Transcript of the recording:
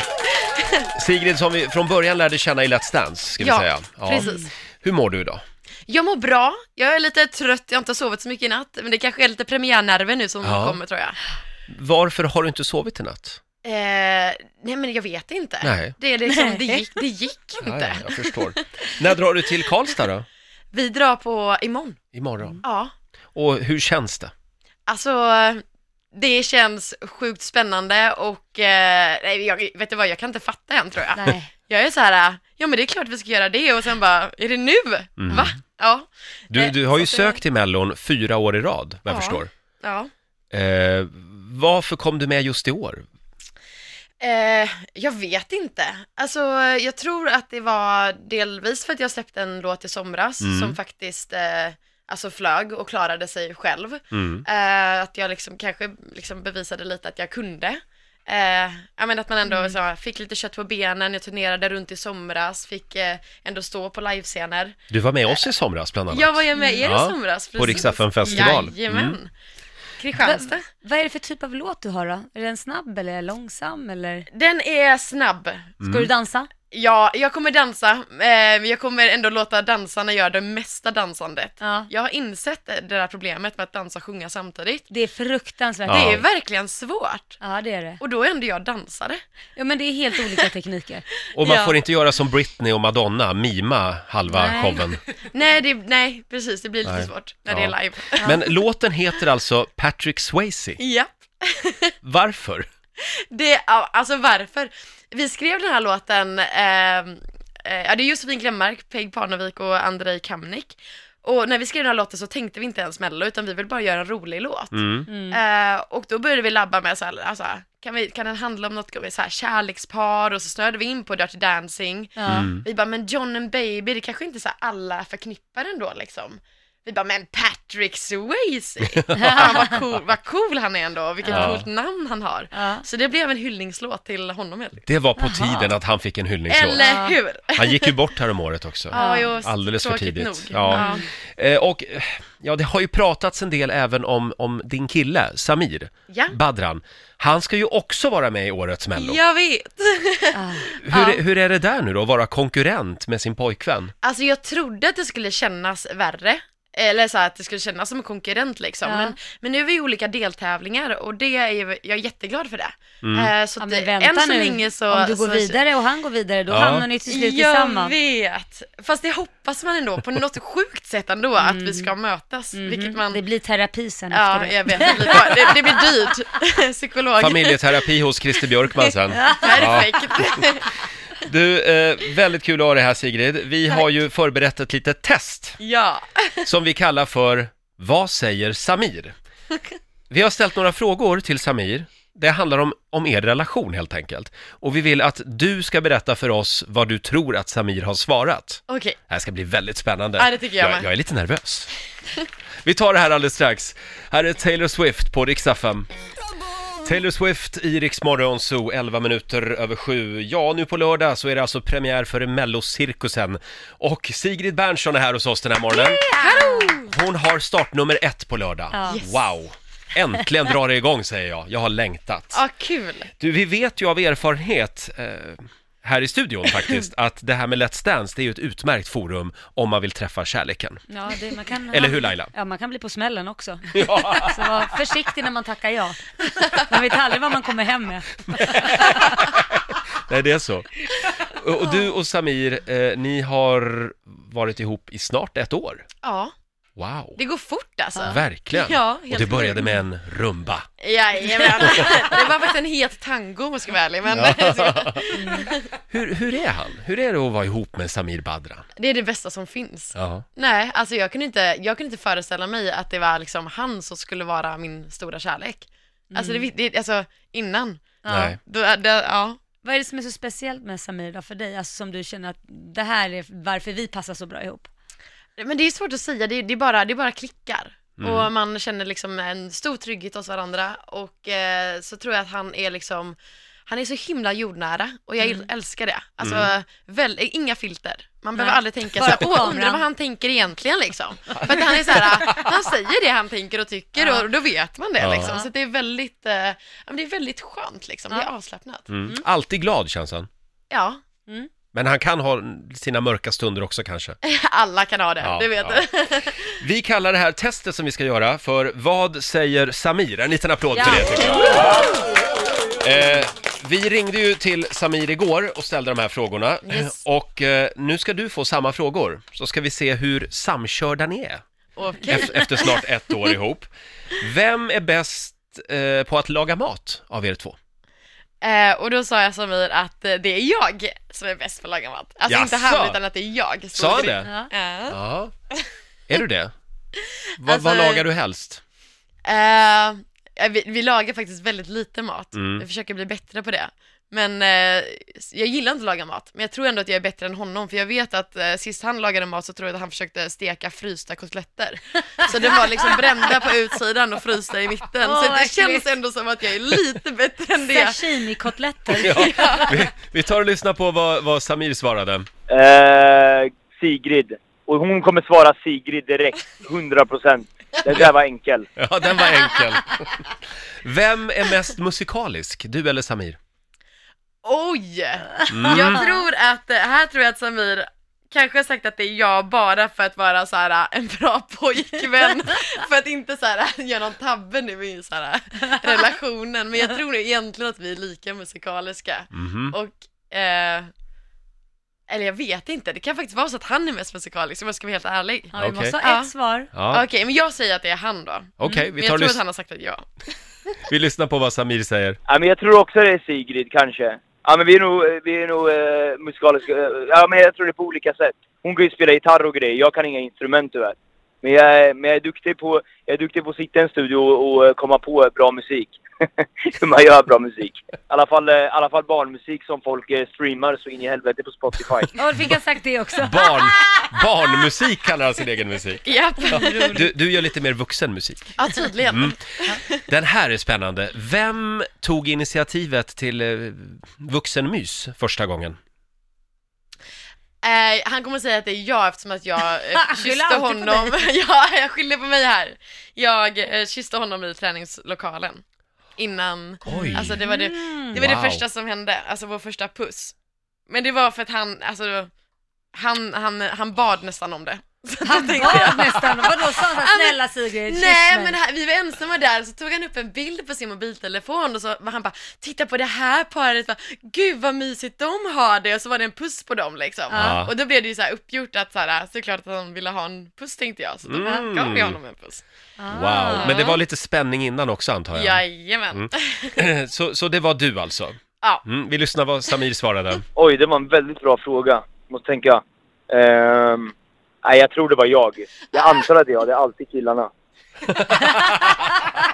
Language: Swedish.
Sigrid som vi från början lärde känna i Let's Dance, ska vi Ja, säga. precis. Hur mår du idag? Jag mår bra, jag är lite trött, jag har inte sovit så mycket i natt, men det kanske är lite premiärnerver nu som Ja. kommer tror jag. Varför har du inte sovit i natt? Eh, nej men jag vet inte. Nej. Det, är liksom, Nej. det, gick, det gick inte. Ja, ja, jag förstår. När drar du till Karlstad då? Vi drar på imorgon. Imorgon. Ja, Och hur känns det? alltså det känns sjukt spännande och eh, nej, jag, vet du vad, jag kan inte fatta än tror jag. Nej. Jag är så här, ja men det är klart vi ska göra det och sen bara, är det nu? Mm. Va? Ja, Du, Eh, du har ju så att det- sökt till Mellon fyra år i rad, vad jag Ja. förstår. ja. Eh, varför kom du med just i år? Eh, jag vet inte. Alltså, jag tror att det var delvis för att jag släppte en låt i somras Mm. som faktiskt eh, alltså flög och klarade sig själv. Mm. Eh, att jag liksom kanske liksom bevisade lite att jag kunde. Eh, ja, men att man ändå Mm. så, fick lite kött på benen, jag turnerade runt i somras, fick eh, ändå stå på livescener. Du var med oss i somras bland annat. Jag var ju med er i Ja, somras. på Rix FM-festival. Jajamän. Mm. Kristianstad. Vad är det för typ av låt du har då? Är den snabb eller långsam eller? Mm. Ska Den är snabb. du dansa? Ja, jag kommer dansa. Eh, men jag kommer ändå låta dansarna göra det mesta dansandet. Ja. Jag har insett det där problemet med att dansa och sjunga samtidigt. Det är fruktansvärt. Ja. Det är verkligen svårt. Ja, det är det. Och då är ändå jag dansare. Ja, men det är helt olika tekniker. Och man Ja. får inte göra som Britney och Madonna, mima halva Nej. showen. Nej, det, nej precis, det blir lite Nej. svårt när Ja. det är live. Men låten heter alltså Patrick Swayze. ja, Varför? det, ja, alltså varför? Vi skrev den här låten, eh, eh, ja det är Josefin Glenmark, Peg Parnevik och Andrei Kamnik. Och när vi skrev den här låten så tänkte vi inte ens mello, utan vi vill bara göra en rolig låt. Mm. Eh, och då började vi labba med så här, alltså, kan, vi, kan den handla om något med så här, kärlekspar och så snöade vi in på Dirty Mm. Dancing. Ja. Vi bara, men John and Baby, det kanske inte så här alla förknippar ändå liksom. Vi bara, men Patrick Swayze, Fan, vad, cool, vad cool han är ändå, och vilket Ja. coolt namn han har. Ja. Så det blev en hyllningslåt till honom helt enkelt. Det var på Jaha. tiden att han fick en hyllningslåt. Eller hur? Han gick ju bort här om året också. Ja, jo, Alldeles för tråkigt tidigt. Nog. Ja. Eh, och eh, ja, det har ju pratats en del även om, om din kille, Samir Ja. Badran. Han ska ju också vara med i årets Mello. Jag vet. Ah. Hur, är- hur är det där nu då, att vara konkurrent med sin pojkvän? Alltså jag trodde att det skulle kännas värre. Eller så här, att det skulle kännas som en konkurrent liksom. Ja. Men, men nu är vi i olika deltävlingar och det är ju, jag är jätteglad för det. Eh, så Ja, att men det- vänta än så nu. länge så... Om du går så, vidare och han går vidare, då Ja. hamnar ni till slut jag tillsammans. vet. Fast det hoppas man ändå på något sjukt sätt ändå att vi ska mötas. Vilket man... Mm. Mhm. Det blir terapi sen ja, efter det. jag vet. Det blir, bara- det, det blir dyrt. Psykolog. Familjeterapi hos Christer Björkman sen. Perfekt. Du, eh, väldigt kul att ha dig här Sigrid. Vi har ju förberett ett litet test ja. som vi kallar för Vad säger Samir? Vi har ställt några frågor till Samir. Det handlar om, om er relation helt enkelt. Och vi vill att du ska berätta för oss vad du tror att Samir har svarat. Okej. Det här ska bli väldigt spännande. Ja, det tycker jag jag, med. jag är lite nervös. Vi tar det här alldeles strax. Här är Taylor Swift på Rix FM. Taylor Swift i Rix Morgon Zoo, 11 minuter över sju. Ja, nu på lördag så är det alltså premiär för Mellocirkusen. Och Sigrid Bernson är här hos oss den här morgonen. Hon har startnummer ett på lördag. Ja. Yes. Wow! Äntligen drar det igång säger jag. Jag har längtat. Ja, kul. Du, vi vet ju av erfarenhet eh, här i studion faktiskt att det här med Let's Dance, det är ju ett utmärkt forum om man vill träffa kärleken. Ja, det, man kan, Eller hur, Laila? Ja, man kan bli på smällen också. Så var försiktig när man tackar ja. Man vet aldrig vad man kommer hem med. Nej, det är så. Och, och du och Samir, eh, ni har varit ihop i snart ett år. Ja, Wow! det går fort alltså. Verkligen! Ja, och helt det började med en rumba. Jajamän, det var faktiskt en het tango om jag ska vara ärlig, men Hur, hur är han? Hur är det att vara ihop med Samir Badran? det är det bästa som finns. Ja. Nej, alltså jag kunde, inte, jag kunde inte föreställa mig att det var liksom han som skulle vara min stora kärlek. Alltså, det, det, alltså innan. Ja. Nej. Då, det, ja. Vad är det som är så speciellt med Samir då för dig? Alltså som du känner att det här är varför vi passar så bra ihop? Men det är svårt att säga, det, det, bara, det bara klickar. Mm. Och man känner liksom en stor trygghet hos varandra och eh, så tror jag att han är liksom han är så himla jordnära och jag Mm. il- älskar det. Alltså, väl, inga filter. Man behöver Nej. aldrig tänka Bara så här, på åh, undrar kameran." vad han tänker egentligen liksom. För att han är så här, han säger det han tänker och tycker Ja. och då vet man det Ja. liksom. Så att det är väldigt, eh, ja, men det är väldigt skönt liksom. Det är avslappnat. Mm. Alltid glad känns han. Ja, Men han kan ha sina mörka stunder också kanske. alla kan ha det, Ja, det vet ja. du. Vi kallar det här testet som vi ska göra för Vad säger Samir? En liten applåd för Ja. det tycker jag. Eh, vi ringde ju till Samir igår och ställde de här frågorna. Yes. Och eh, nu ska du få samma frågor. Så ska vi se hur samkörda ni är Okej. ef- efter snart ett år ihop. Vem är bäst eh, på att laga mat av er två? Eh, och då sa jag Samir att eh, det är jag som är bäst på att laga mat. Alltså inte Jaså? han utan att det är jag. som Sa han är grym. det? Ja. Ja. Är du det? Va, Alltså- vad lagar du helst? Eh, vi, vi lagar faktiskt väldigt lite mat. Mm. Vi försöker bli bättre på det. Men eh, jag gillar inte att laga mat, men jag tror ändå att jag är bättre än honom för jag vet att eh, sist han lagade mat så tror jag att han försökte steka frysta kotletter. Så det var liksom brända på utsidan och frysta i mitten. Åh, så det vad känns äckligt. ändå som att jag är lite bättre än det. Sashimi-kotletter. Ja. Vi, vi tar och lyssnar på vad, vad Samir svarade. Eh, Sigrid. Och hon kommer svara Sigrid direkt. 100 procent. Det där var enkel. Ja, den var enkel. Vem är mest musikalisk, du eller Samir? Mm. Oj! Jag tror att, eh, här tror jag att Samir kanske har sagt att det är jag bara för att vara så här en bra pojkvän. för att inte så här göra någon tabbe nu i så här relationen. Men jag tror nog egentligen att vi är lika musikaliska. Mhm. Och, eh, eller jag vet inte, det kan faktiskt vara så att han är mest musikalisk om jag ska vara helt ärlig. Ja, vi måste Okej. ha Ja. ett svar. Ja, Okej, men jag säger att det är han då. okej, vi, Men tar jag och tror att lys- han har sagt att jag. vi lyssnar på vad Samir säger. Ja, men jag tror också det är Sigrid, kanske. Ja, men vi är nog, vi är nog eh, musikaliska. eh, Ja, men jag tror det är på olika sätt. Hon kan ju spela gitarr och grejer. Jag kan inga instrument tyvärr. Men jag, är- men jag, är, duktig på, jag är duktig på att sitta i en studio och, och eh, komma på bra musik. Hur man gör bra musik. I alla fall, eh, i alla fall barnmusik som folk eh, streamar så in i helvete på Spotify. Ja, fick jag sagt det också. Barn, barnmusik kallar han sin egen musik. Japp, Du, du gör lite mer vuxenmusik. ja tydligen. Den här är spännande. Vem tog initiativet till eh, vuxenmys första gången? Eh, han kommer säga att det är jag eftersom att jag eh, Skyller kysste alltid på dig. honom. ja, jag skyller på mig här. Jag eh, kysste honom i träningslokalen innan. Oj. Alltså det var det, Mm. det, var Wow. det första som hände, alltså vår första puss. Men det var för att han, alltså, han, han, han bad nästan om det. Så Han då tänkte jag- bad nästan, vadå sa han så här, Ja, men- snälla Sigrid, kyss Nej mig." men här, vi var ensamma där så tog han upp en bild på sin mobiltelefon och så var han bara Titta på det här paret, va? gud vad mysigt de har det och så var det en puss på dem liksom Ja. Och då blev det ju så här uppgjort att så här, såklart att han ville ha en puss tänkte jag så då Mm. gav vi honom en puss Wow, men det var lite spänning innan också antar jag. Jajamän Mm. Så, så det var du alltså? Ja. Mm, vi lyssnar vad Samir svarade. Oj, det var en väldigt bra fråga. Måste tänka. Ehm, nej, jag tror det var jag. Jag antar att det är jag. Det är alltid killarna.